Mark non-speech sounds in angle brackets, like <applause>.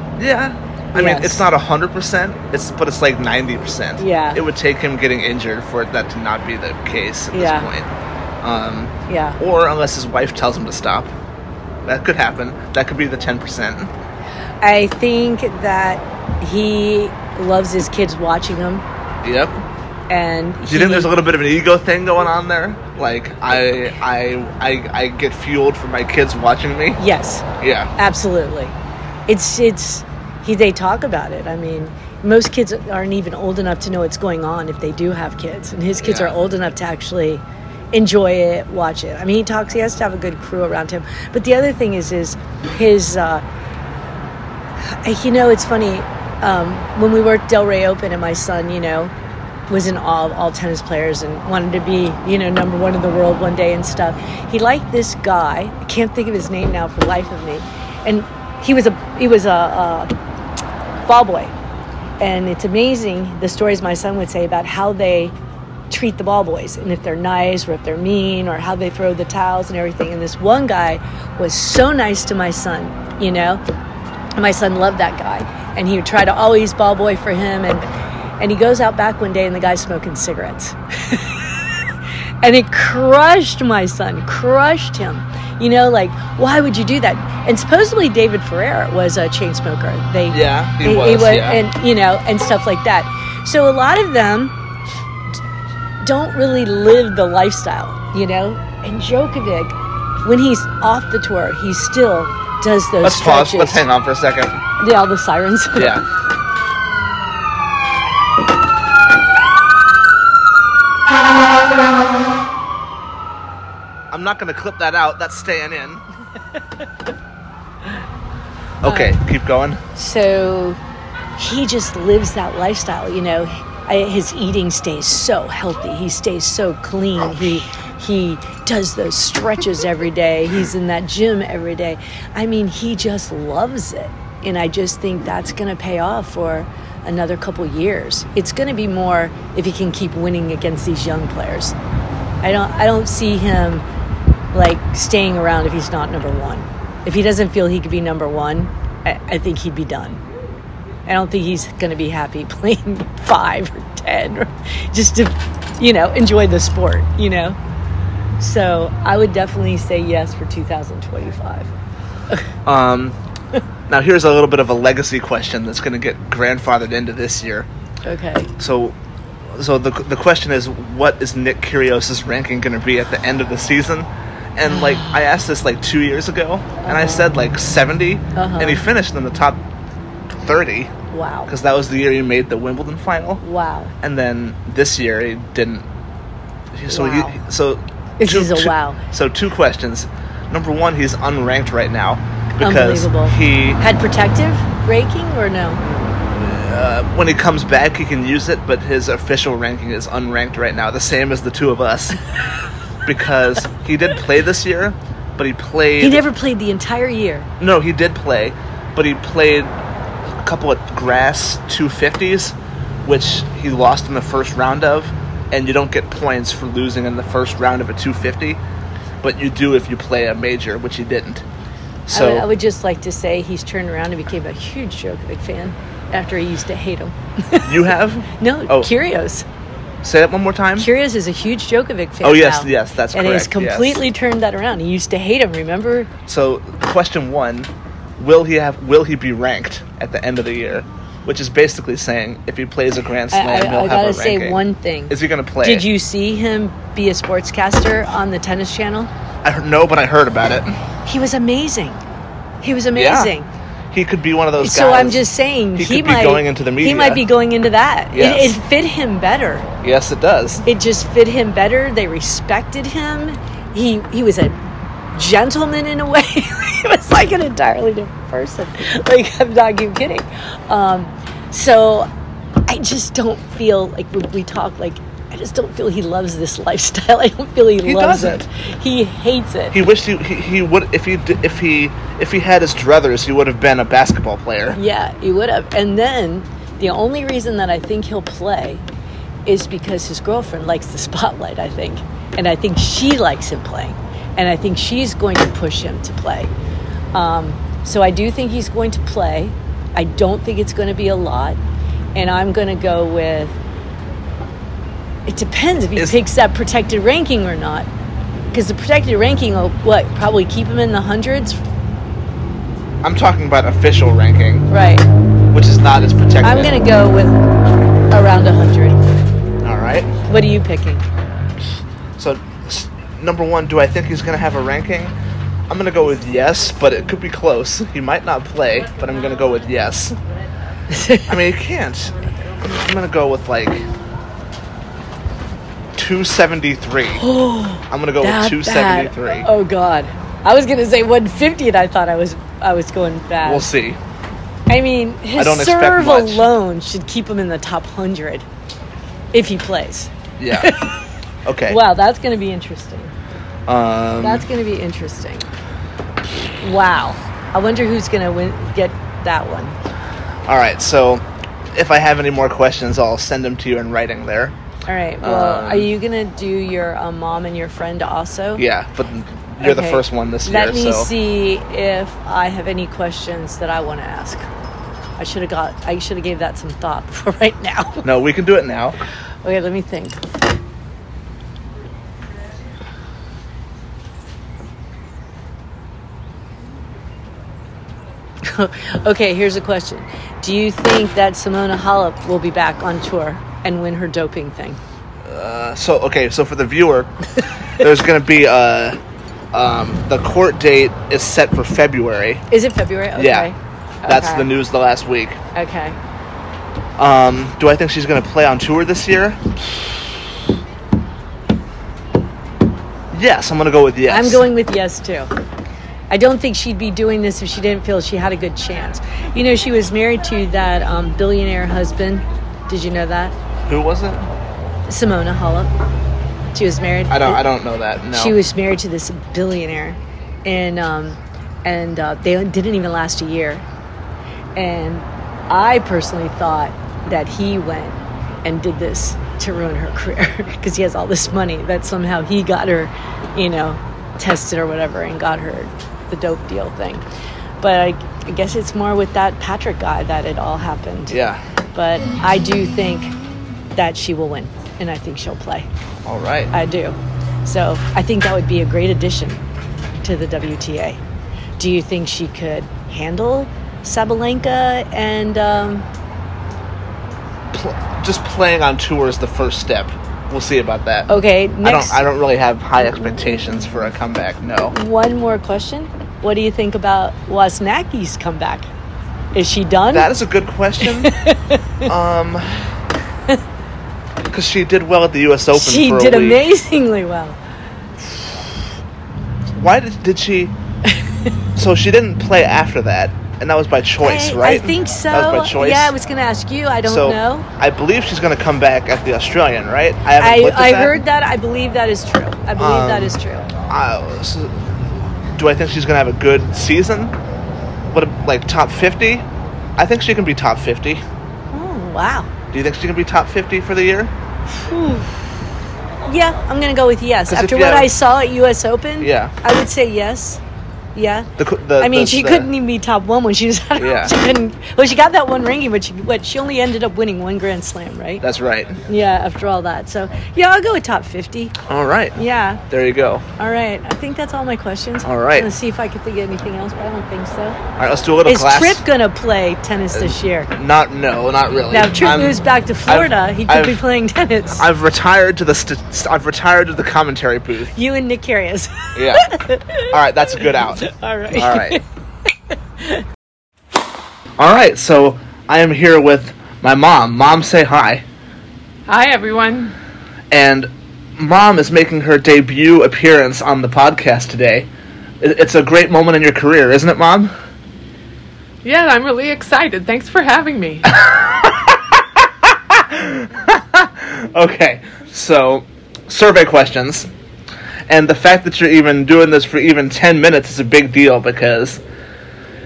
Yeah. I Yes. mean, it's not hundred percent. It's but it's like ninety percent. Yeah. It would take him getting injured for that to not be the case at Yeah. this point. Um, Yeah. or unless his wife tells him to stop. That could happen. That could be the 10%. I think that he loves his kids watching him, Yep. and Do you think there's a little bit of an ego thing going on there? Like I I I, I get fueled from my kids watching me. yes, Yeah. absolutely. It's it's he. They talk about it. I mean, most kids aren't even old enough to know what's going on if they do have kids, and his kids Yeah. are old enough to actually enjoy it, watch it. I mean, he talks. He has to have a good crew around him. But the other thing is, is his. Uh, you know, it's funny. Um, when we worked Delray Open, and my son, you know, was in awe of all tennis players and wanted to be, you know, number one in the world one day and stuff. He liked this guy. I can't think of his name now for the life of me. And he was a he was a, a ball boy, and it's amazing the stories my son would say about how they treat the ball boys and if they're nice or if they're mean or how they throw the towels and everything. And this one guy was so nice to my son, you know, and my son loved that guy and he would try to always ball boy for him and and he goes out back one day and the guy's smoking cigarettes <laughs> and it crushed my son crushed him you know like why would you do that and supposedly david ferrer was a chain smoker they Yeah, he they- was, yeah. and you know and stuff like that so a lot of them don't really live the lifestyle, you know? And Djokovic, when he's off the tour, he still does those Let's stretches. pause. Let's hang on for a second. Yeah, all the sirens. <laughs> Yeah. I'm not gonna clip that out. That's staying in. Okay, keep going. So he just lives that lifestyle, you know. I, his eating stays so healthy. He stays so clean. he he does those stretches every day. He's in that gym every day. I mean, he just loves it. And I just think that's going to pay off for another couple years. It's going to be more if he can keep winning against these young players. I don't I don't see him like staying around if he's not number one. If he doesn't feel he could be number one, I, I think he'd be done. I don't think he's going to be happy <laughs> playing five or ten, or just to you know enjoy the sport. You know, so I would definitely say yes for 2025. Um, now here's a little bit of a legacy question that's gonna get grandfathered into this year. Okay. So, so the the question is, what is Nick Kyrgios's ranking going to be at the end of the season? And <gasps> like I asked this like two years ago, and I said like 70 and he Uh-huh. finished in the top thirty Wow. because that was the year he made the Wimbledon final, Wow. and then this year he didn't. So Wow. he so This is a wow. So two questions. Number one, he's unranked right now because Unbelievable. he Had protective ranking or no? when he comes back, he can use it, but his official ranking is unranked right now, the same as the two of <laughs> us. because he did play this year, but he played. He never played the entire year. No, he did play, but he played a couple of grass 250s, which he lost in the first round of, and you don't get points for losing in the first round of a 250, but you do if you play a major, which he didn't. I would- So I, would, just like to say he's turned around and became a huge Djokovic fan after he used to hate him. you have? No, Oh. Curios. Say that one more time. Curios is a huge Djokovic fan. Oh, yes, now. yes, that's and he's correct, yes. completely turned that around. He used to hate him. Remember? So, question one: Will he have? Will he be ranked at the end of the year? Which is basically saying if he plays a Grand Slam, I, I, he'll I have gotta a say ranking. one thing. Is he going to play? Did you see him be a sportscaster on the tennis channel? I heard, no, but I heard about it. He was amazing. He was amazing. Yeah. He could be one of those. So guys. I'm just saying he, he, could might be going into the media. He might be going into that. It- Yes. it fit him better. Yes, it does. it just fit him better. They respected him. He he was a gentleman in a way. <laughs> he was like an entirely different person. Like I'm not even kidding. Um, so I just don't feel like we, we talk like I just don't feel he loves this lifestyle. <laughs> I don't feel he, He loves doesn't. it. He hates it. He wished he, he, he would if he did- if he if he had his druthers, he would have been a basketball player. Yeah, he would have. And then the only reason that I think he'll play is because his girlfriend likes the spotlight, I think. And I think she likes him playing. And I think she's going to push him to play. Um, so I do think he's going to play. I don't think it's going to be a lot. And I'm going to go with it depends if he Is- takes that protected ranking or not. Because the protected ranking will, what, probably keep him in the hundreds I'm talking about official ranking, Right. which is not as protected. I'm gonna go with around hundred. All right. What are you picking? So, s- number one, do I think he's going to have a ranking? I'm going to go with yes, but it could be close. He might not play, but I'm going to go with yes. I mean, he can't. I'm going to go with like <gasps> 273. I'm going to go with Oh, That 273. bad. Oh God. I was gonna say 150, and I thought I was I was going bad. We'll see. I mean, his don't expect serve much. alone should keep him in the top hundred if he plays. <laughs> Yeah. Okay. Wow, that's gonna be interesting. um, That's gonna be interesting. Wow. I wonder who's gonna win, get that one. all right. So, if I have any more questions, I'll send them to you in writing there. All right. Well, Um, are you gonna do your uh, mom and your friend also? Yeah, but you're the Okay. first one this Let year, me so see if I have any questions that I want to ask. I should have got. I should have gave that some thought <laughs> for right now. no, we can do it now. okay, let me think. <laughs> okay, here's a question. Do you think that Simona Halep will be back on tour and win her doping thing? So okay, so for the viewer, there's going to be uh, um, the court date is set for February. Is it February? Okay. Yeah, that's Okay. the news the last week. Okay. Um, do I think she's going to play on tour this year? Yes, I'm going to go with yes. I'm going with yes too. I don't think she'd be doing this if she didn't feel she had a good chance. You know, she was married to that um, billionaire husband. Did you know that? Who was it? Simona Halep. She was married. I don't. I don't know that. No. She was married to this billionaire, and um, and uh, they didn't even last a year. And I personally thought that he went and did this to ruin her <laughs> career because he has all this money that somehow he got her, you know, tested or whatever and got her the dope deal thing. But I, I guess it's more with that Patrick guy that it all happened. Yeah. But I do think that she will win, and I think she'll play. All right. I do. So I think that would be a great addition to the WTA. Do you think she could handle Sabalenka and um, Pl- just playing on tour is the first step. We'll see about that. okay? I don't. Next, I don't really have high expectations for a comeback. No. one more question. What do you think about Wasnacki's comeback? Is she done? That is a good <laughs> question. um, because she did well at the U.S. Open. she for did a week. amazingly <laughs> well. Why did, did <laughs> she? so she didn't play after that, and that was by choice, I, right? I think so. That was by choice. Yeah, I was going to ask you. I don't so know. I believe she's going to come back at the Australian, right? I haven't I, looked at I that. heard that. I believe that is true. I believe Um, that is true. Uh, so- do I think she's going to have a good season? What, a- like top fifty? I think she can be top fifty. Oh, wow. Do you think she can be top fifty for the year? Yeah, I'm gonna go with yes. 'Cause if After you what have- I saw at U.S. Open, Yeah. I would say yes. Yeah, The, co- the, I mean the- she the- couldn't e- even be top one when she was out. Of, Yeah. <laughs> she couldn't. Well, she got that one ranking, but she what she only ended up winning one Grand Slam, right? That's right. yeah, after all that. So yeah, I'll go with top fifty. All right. Yeah. There you go. All right. I think that's all my questions. All right. Let's see if I can think of anything else, but I don't think so. All right, let's do a little Is class. Tripp gonna play tennis this year? Not no, not really. Now, if Tripp I'm- moves back to Florida, he could be I've- playing tennis. I've retired to the st- st- I've retired to the commentary booth. you and Nick Kyrgios. Yeah. <laughs> All right, that's a good out. all right. All right. All right, so I am here with my mom. Mom, say hi. Hi, everyone. And mom is making her debut appearance on the podcast today. It- It's a great moment in your career, isn't it, mom? Yeah, I'm really excited. Thanks for having me. Okay, so survey questions. And the fact that you're even doing this for even 10 minutes is a big deal because